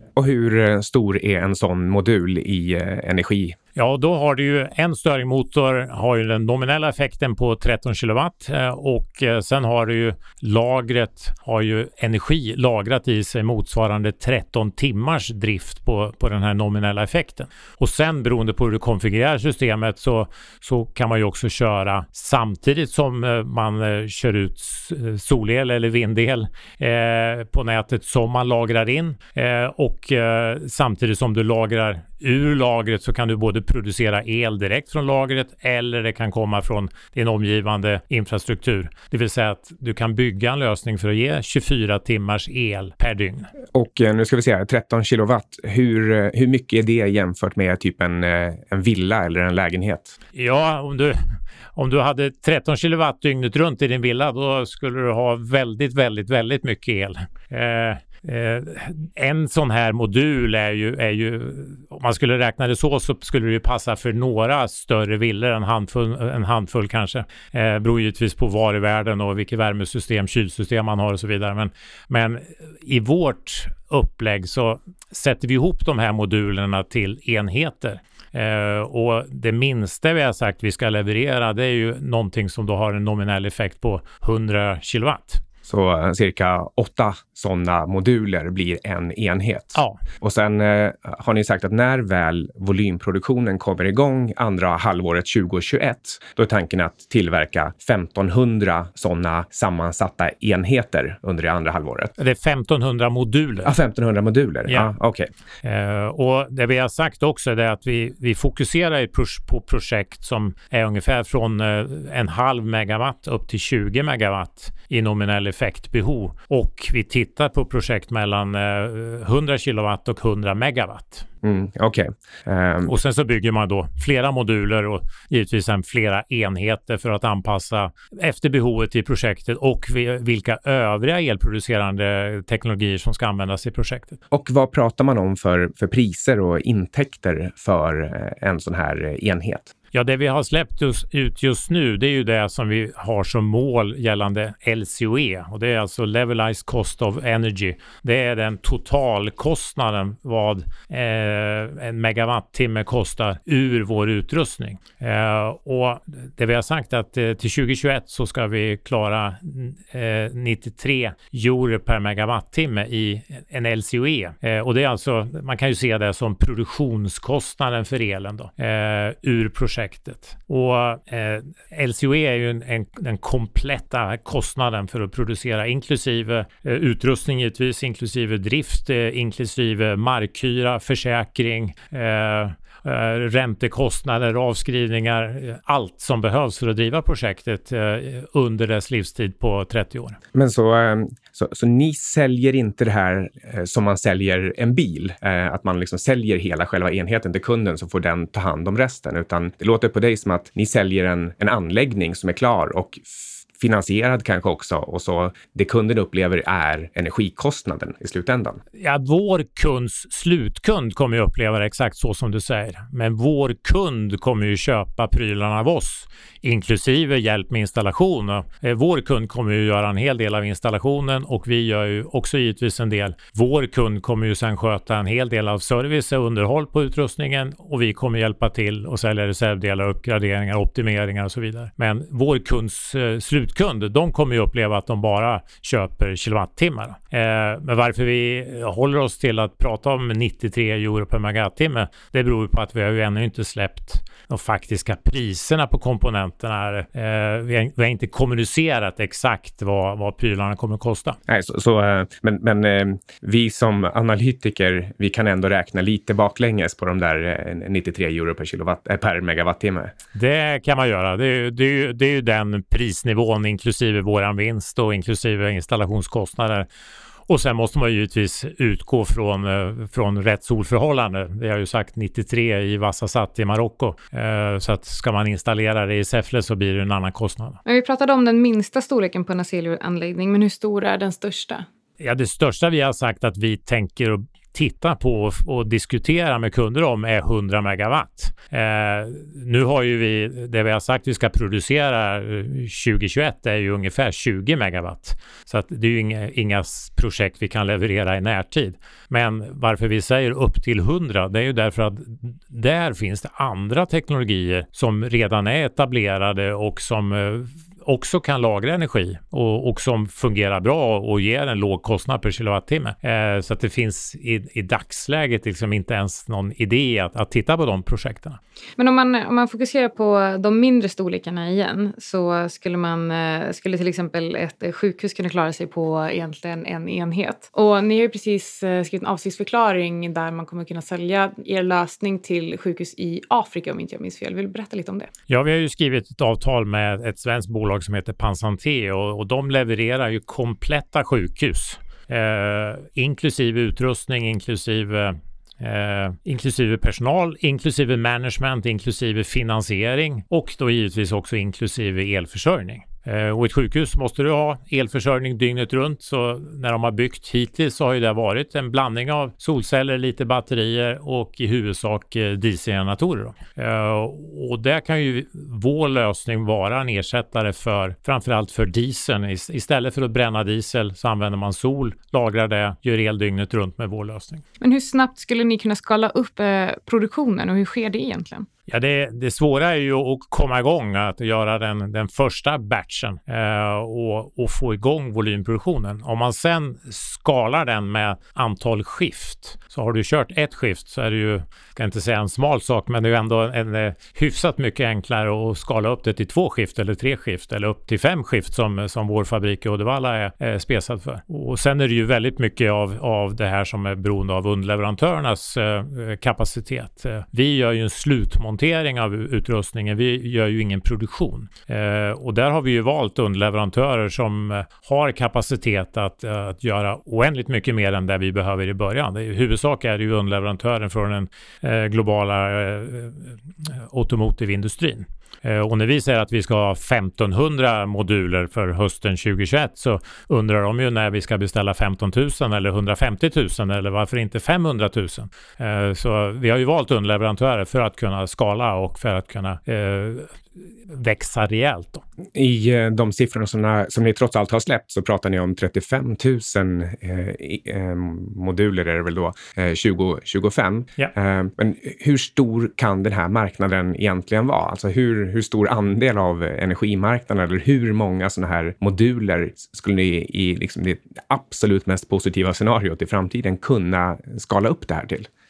Och hur eh, stor är en sån modul i eh, energi Ja, då har du ju en stirlingmotor har ju den nominella effekten på 13 kilowatt eh, och eh, sen har du ju lagret har ju energi lagrat i sig motsvarande 13 timmars drift på, på den här nominella effekten. Och sen beroende på hur du konfigurerar systemet så, så kan man ju också köra samtidigt som eh, man kör ut solel eller vindel eh, på nätet som man lagrar in eh, och eh, samtidigt som du lagrar ur lagret så kan du både producera el direkt från lagret eller det kan komma från din omgivande infrastruktur. Det vill säga att du kan bygga en lösning för att ge 24 timmars el per dygn. Och eh, nu ska vi se 13 kilowatt. Hur, eh, hur mycket är det jämfört med typ en, eh, en villa eller en lägenhet? Ja, om du, om du hade 13 kilowatt dygnet runt i din villa, då skulle du ha väldigt, väldigt, väldigt mycket el. Eh, Eh, en sån här modul är ju, är ju, om man skulle räkna det så, så skulle det ju passa för några större villor, en handfull, en handfull kanske. Eh, beror givetvis på var i världen och vilket värmesystem, kylsystem man har och så vidare. Men, men i vårt upplägg så sätter vi ihop de här modulerna till enheter. Eh, och det minsta vi har sagt vi ska leverera det är ju någonting som då har en nominell effekt på 100 kilowatt. Så eh, cirka åtta sådana moduler blir en enhet. Ja. Och sen eh, har ni sagt att när väl volymproduktionen kommer igång andra halvåret 2021, då är tanken att tillverka 1500 sådana sammansatta enheter under det andra halvåret. Det är 1500 moduler. Ja, 1500 moduler. Ja. Ah, okay. Eh, och det vi har sagt också är att vi, vi fokuserar på projekt som är ungefär från eh, en halv megawatt upp till 20 megawatt i nominell effektbehov och vi tittar på projekt mellan 100 eh, kilowatt och 100 megawatt. Mm, okay. Um... Ehm. Och sen så bygger man då flera moduler och givetvis sen flera enheter för att anpassa efter behovet i projektet och vilka övriga elproducerande teknologier som ska användas i projektet. Och vad pratar man om för, för priser och intäkter för eh, en sån här enhet? Ja, det vi har släppt ut just nu, det är ju det som vi har som mål gällande LCOE och det är alltså Levelized Cost of Energy. Det är den totalkostnaden vad eh, en megawattimme kostar ur vår utrustning. Eh, och det vi har sagt att eh, till 2021 så ska vi klara eh, 93 euro per megawattimme i en LCOE eh, och det är alltså, man kan ju se det som produktionskostnaden för elen då, eh, ur projektet projektet. Och eh, LCOE är ju en, en, den kompletta kostnaden för att producera inklusive eh, utrustning givetvis, inklusive drift, eh, inklusive markhyra, försäkring, eh, Eh, räntekostnader, avskrivningar, eh, allt som behövs för att driva projektet eh, under dess livstid på 30 år. Men så, eh, så, så ni säljer inte det här eh, som man säljer en bil, eh, att man liksom säljer hela själva enheten till kunden så får den ta hand om resten, utan det låter på dig som att ni säljer en, en anläggning som är klar och finansierad kanske också och så det kunden upplever är energikostnaden i slutändan. Ja, vår kunds slutkund kommer ju uppleva det exakt så som du säger. Men vår kund kommer ju köpa prylarna av oss, inklusive hjälp med installation. Eh, vår kund kommer ju göra en hel del av installationen och vi gör ju också givetvis en del. Vår kund kommer ju sedan sköta en hel del av service och underhåll på utrustningen och vi kommer hjälpa till och sälja reservdelar, uppgraderingar, optimeringar och så vidare. Men vår kunds eh, slut slutkund, de kommer ju uppleva att de bara köper kilowattimmar. Eh, men varför vi håller oss till att prata om 93 euro per megawattimme, det beror på att vi har ju ännu inte släppt de faktiska priserna på komponenterna. Eh, vi, har, vi, har, inte kommunicerat exakt vad, vad prylarna kommer att kosta. Nej, så, så eh, men, men eh, vi som analytiker, vi kan ändå räkna lite baklänges på de där 93 eh, euro per, kilowatt, per megawattimme. Det kan man göra. Det, det, det är ju den prisnivån inklusive våran vinst och inklusive installationskostnader. Och sen måste man givetvis utgå från, eh, från rätt solförhållande. Vi har ju sagt 93 i Vassasat i Marocko. Eh, så att ska man installera det i Säffle så blir det en annan kostnad. Men vi pratade om den minsta storleken på en Aselio-anläggning, men hur stor är den största? Ja, det största vi har sagt att vi tänker titta på och diskutera med kunder om är 100 megawatt. Eh, nu har ju vi, det vi har sagt vi ska producera eh, 2021 är ju ungefär 20 megawatt. Så att det är ju inga, inga projekt vi kan leverera i närtid. Men varför vi säger upp till 100, det är ju därför att där finns det andra teknologier som redan är etablerade och som eh, också kan lagra energi och, och som fungerar bra och ger en låg kostnad per kilowattimme. Eh, så att det finns i, i dagsläget liksom inte ens någon idé att, att titta på de projekten. Men om man, om man fokuserar på de mindre storlekarna igen så skulle man eh, skulle till exempel ett sjukhus kunna klara sig på egentligen en enhet. Och ni har ju precis eh, skrivit en avsiktsförklaring där man kommer kunna sälja er lösning till sjukhus i Afrika om inte jag minns fel. Vill du berätta lite om det? Ja, vi har ju skrivit ett avtal med ett svenskt bolag bolag som heter Pansanté och, och de levererar ju kompletta sjukhus. Eh, inklusive utrustning, inklusive Eh, inklusive personal, inklusive management, inklusive finansiering och då givetvis också inklusive elförsörjning. Eh, och ett sjukhus måste du ha elförsörjning dygnet runt. Så när de har byggt hittills så har ju det varit en blandning av solceller, lite batterier och i huvudsak eh, dieselgeneratorer. Eh, och där kan ju vår lösning vara en ersättare för framförallt för dieseln. Istället för att bränna diesel så använder man sol, lagrar det, gör el dygnet runt med vår lösning. Men hur snabbt skulle ni kunna skala upp produktionen och hur sker det egentligen? Ja, det, det svåra är ju att komma igång, att göra den, den första batchen eh, och, och, få igång volymproduktionen. Om man sen skalar den med antal skift, så har du kört ett skift så är det ju, ska inte säga en smal sak, men det är ju ändå en, en eh, hyfsat mycket enklare att skala upp det till två skift eller tre skift eller upp till fem skift som, som vår fabrik i Uddevalla är, är spesad för. Och sen är det ju väldigt mycket av, av det här som är beroende av underleverantörernas eh, kapacitet. Eh, vi gör ju en slutmontering montering av utrustningen. Vi gör ju ingen produktion. Eh, och där har vi ju valt underleverantörer som eh, har kapacitet att, eh, att göra oändligt mycket mer än det vi behöver i början. I huvudsak är det ju underleverantören från den eh, globala eh, eh automotive-industrin. Eh, och när vi säger att vi ska ha 1500 moduler för hösten 2021 så undrar de ju när vi ska beställa 15 000 eller 150 000 eller varför inte 500 000. Eh, så vi har ju valt underleverantörer för att kunna skala och för att kunna eh, växa rejält. Då. I eh, de siffrorna som, som ni trots allt har släppt så pratar ni om 35 000 eh, eh, moduler är det väl då, eh, 2025. Ja. Eh, men hur stor kan den här marknaden egentligen vara? Alltså hur, hur stor andel av energimarknaden eller hur många sådana här moduler skulle ni i liksom det absolut mest positiva scenariot i framtiden kunna skala upp det här till?